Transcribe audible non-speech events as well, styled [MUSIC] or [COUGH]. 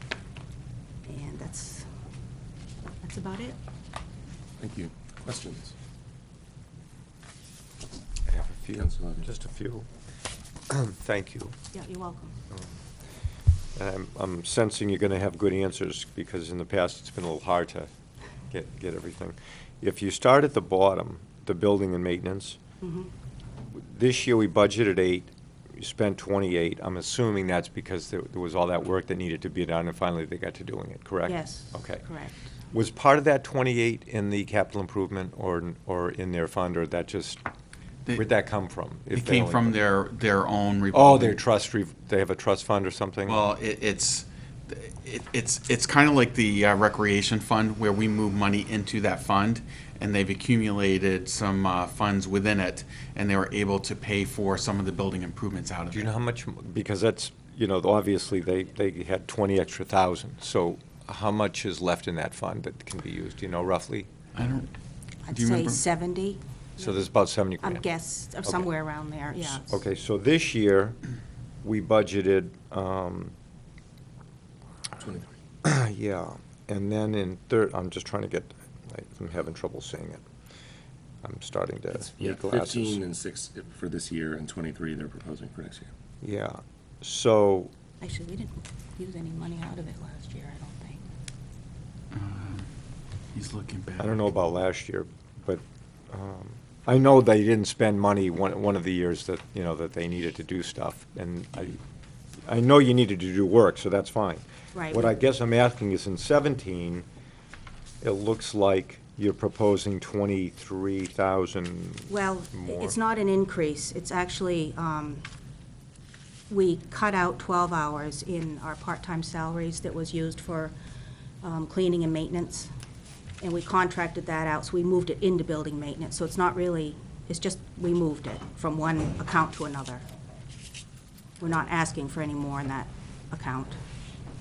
that's, that's about it. Thank you. Questions? I have a few, Councillor Ivey. just a few. [CLEARS THROAT] Thank you. Um, Yeah, you're welcome. And I'm- I'm sensing you're going to have good answers, because in the past, it's been a little hard to get, get everything. If you start at the bottom, the building and maintenance, Mhm. this year we budgeted eight, you spent 28. I'm assuming that's because there there was all that work that needed to be done, and finally they got to doing it, correct? Yes. Okay. Correct. Was part of that 28 in the capital improvement or, or in their fund, or that just, They- where'd that come from? if It they came only- from their, their own revolving. Oh, their trust, re- they have a trust fund or something? Well, it, it's, it, it's, it's kind of like the uh, recreation fund where we move money into that fund and they've accumulated some, uh, funds within it and they were able to pay for some of the building improvements out of it. Do you know how much, m- because that's, you know, obviously, they, they had 20 extra thousand, so how much is left in that fund that can be used, Do you know, roughly? I don't, I'd do you say remember? seventy, So there's about 70 I'm grand. guess, or Okay. somewhere around there, yeah. Okay, so this year, we budgeted, um, Twenty-three. yeah, and then in third, I'm just trying to get, like, I'm having trouble seeing it. I'm starting to Yeah, need glasses. Fifteen and six for this year, and twenty-three they're proposing for next year. Yeah, so, Actually, we didn't use any money out of it last year, I don't think. he's looking back. I don't know about last year, but um, I know they didn't spend money one, one of the years that, you know, that they needed to do stuff. And I, I know you needed to do work, so that's fine. Right. What I guess I'm asking is in 17, it looks like you're proposing 23,000 Well, more. it's not an increase, it's actually, um, we cut out twelve hours in our part-time salaries that was used for um, cleaning and maintenance, and we contracted that out, so we moved it into building maintenance, so it's not really, it's just, we moved it from one account to another. We're not asking for any more in that account.